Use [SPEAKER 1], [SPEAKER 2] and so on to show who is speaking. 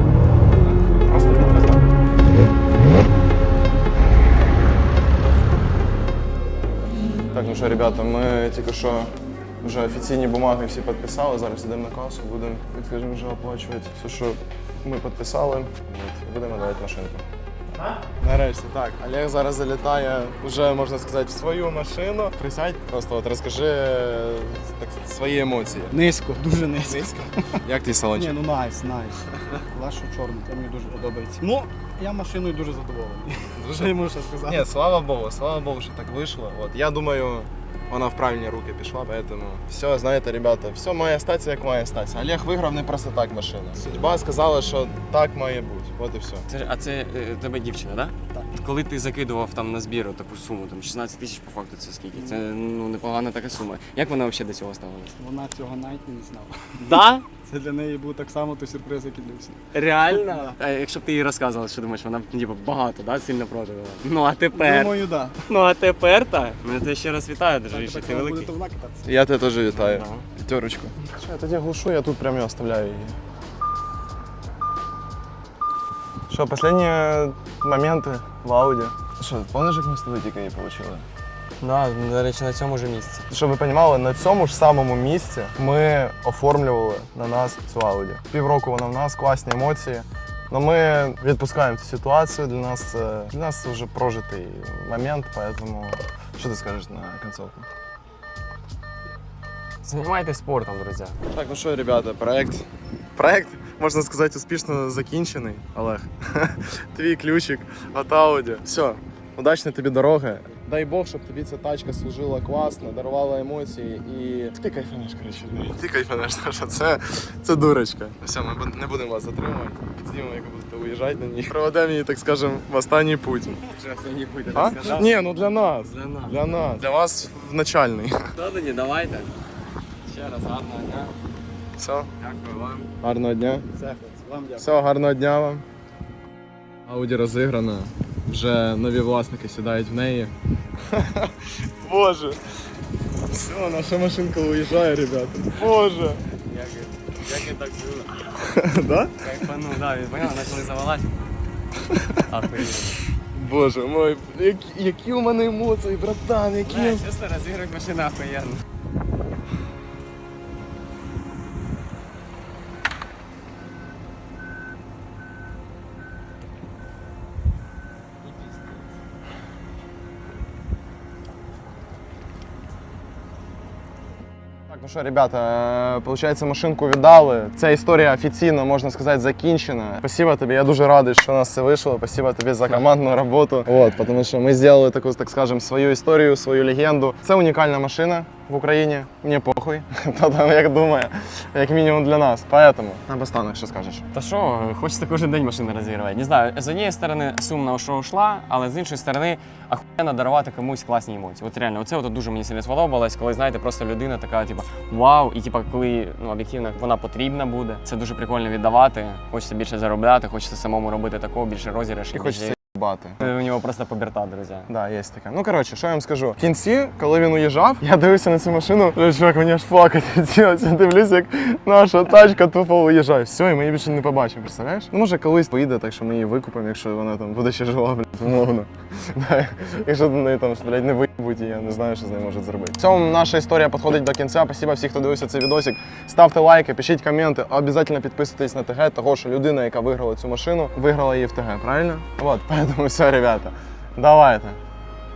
[SPEAKER 1] Що, ребята, ми тільки що вже офіційні бумаги всі підписали. Зараз йдемо на касу, будемо, так вже оплачувати все, що ми підписали. От, будемо давати машинку. Нарешті, так. Олег зараз залітає, вже можна сказати, в свою машину. Присядь, просто от розкажи е, так, свої емоції.
[SPEAKER 2] Низько, дуже низько. Низько.
[SPEAKER 1] Як ти
[SPEAKER 2] Ні,
[SPEAKER 1] салончик?
[SPEAKER 2] ну найс, найс. Вашу чорну, це мені дуже подобається. Ну, я машиною дуже задоволений. Що я можу сказати?
[SPEAKER 1] Ні, слава Богу, слава Богу, що так вийшло. От я думаю, вона в правильні руки пішла, поэтому все, знаєте, ребята, все має статися, як має статися. Олег виграв не просто так машину. Судьба сказала, що так має бути. От і все.
[SPEAKER 3] Це, а це е, тебе дівчина, да?
[SPEAKER 2] Так.
[SPEAKER 3] Коли ти закидував там на збір таку суму, там 16 тисяч по факту це скільки? Це ну непогана така сума. Як вона взагалі до цього ставилася?
[SPEAKER 2] Вона цього навіть не знала.
[SPEAKER 3] Да?
[SPEAKER 2] Це для неї був так само той сюрприз, як і для всіх.
[SPEAKER 3] Реально? А якщо б ти їй розказувала, що думаєш, вона б типу, багато, да, сильно проти була. Ну а тепер.
[SPEAKER 2] Думаю, так.
[SPEAKER 3] Ну а тепер так. Ну я ще раз вітаю,
[SPEAKER 2] Да.
[SPEAKER 3] Дружище, ти великий.
[SPEAKER 1] Я тебе теж вітаю. П'ятерочку. Що, я тоді глушу, я тут прямо оставляю її. Що, останні моменти в Ауді. Що, пам'ятаєш, як ми з тобою тільки її отримали?
[SPEAKER 3] Да, до речі, на цьому ж місці.
[SPEAKER 1] Щоб ви розуміли, на цьому ж самому місці ми оформлювали на нас цю ауді. Півроку вона в нас, класні емоції. Но ми відпускаємо цю ситуацію. Для нас це для нас це вже прожитий момент, поэтому що ти скажеш на концовку?
[SPEAKER 3] Занимайтесь спортом, друзі.
[SPEAKER 1] Так, ну що, ребята, проект. Проект, можна сказати, успішно закінчений. Олег. Твій ключик от Ауді. Все, удачної тобі дороги. Дай Бог, щоб тобі ця тачка служила класно, дарувала емоції і ти кайфанеш, коротше. неї. Ти кайфанеш, що це, це дурочка. Все, ми не будемо вас затримувати. Підзнімемо, як будете уїжджати на ній. Проведемо її, так скажемо, в останній путь.
[SPEAKER 3] Вже не буде,
[SPEAKER 1] А? Ні, ну для нас.
[SPEAKER 3] Для нас.
[SPEAKER 1] Для нас. Для вас в начальний.
[SPEAKER 3] Та тоді давайте. Ще раз гарного дня.
[SPEAKER 1] Все,
[SPEAKER 3] Дякую вам.
[SPEAKER 1] гарного дня.
[SPEAKER 2] Все, хлопці, вам дякую.
[SPEAKER 1] Все, гарного дня вам. Ауді розіграна. Вже нові власники сідають в неї. Боже. Все, наша машинка уїжджає, ребята. Боже.
[SPEAKER 3] Як, як я так зробив?
[SPEAKER 1] Да?
[SPEAKER 3] Кайфану, да, він поняв, почали завалати. Охуєнно.
[SPEAKER 1] Боже мой, які, у мене емоції, братан, які.
[SPEAKER 3] Чесно, розігрують машина охуєнно.
[SPEAKER 1] Так, ну що, ребята, виходить, получається, машинку віддали. Ця історія офіційно, можна сказати, закінчена. Спасибо тобі, я дуже радий, що у нас це вийшло. Спасибо тобі за командну роботу. От, тому що ми зробили таку, так скажем, свою історію, свою легенду. Це унікальна машина в Україні. Мені похуй. Хто там як думає, як мінімум для нас. Поэтому на останок що скажеш?
[SPEAKER 3] Та що, хочеться кожен день машину розігрувати. Не знаю, з однієї сторони сумно, що ушла, але з іншої сторони, ахуєнно дарувати комусь класні емоції. От реально, оце от дуже мені сильно сподобалось, коли знаєте, просто людина така, типу, вау, і типу, коли ну об'єктивно вона потрібна буде. Це дуже прикольно віддавати. Хочеться більше заробляти, хочеться самому робити такого, більше розіграшів.
[SPEAKER 1] І хочеться їбати.
[SPEAKER 3] У нього просто поберта, друзі.
[SPEAKER 1] Да, є таке. Ну коротше, що я вам скажу. В кінці, коли він уїжджав, я дивився на цю машину, чувак, мені аж плакати хотілося. Дивлюсь, як наша тачка тупо уїжджає. Все, і ми її більше не побачимо, представляєш? Ну може колись поїде, так що ми її викупимо, якщо вона там буде ще жива, блядь, умовно. Якщо до неї там, блядь, не виїбуть, я не знаю, що з нею можуть зробити. В цьому наша історія підходить до кінця. Спасибо всім, хто дивився цей відосик. Ставте лайки, пишіть коменти, обов'язково підписуйтесь на ТГ, того що людина, яка виграла цю машину, виграла її в ТГ, правильно? Вот, поэтому все, ребята. Давайте.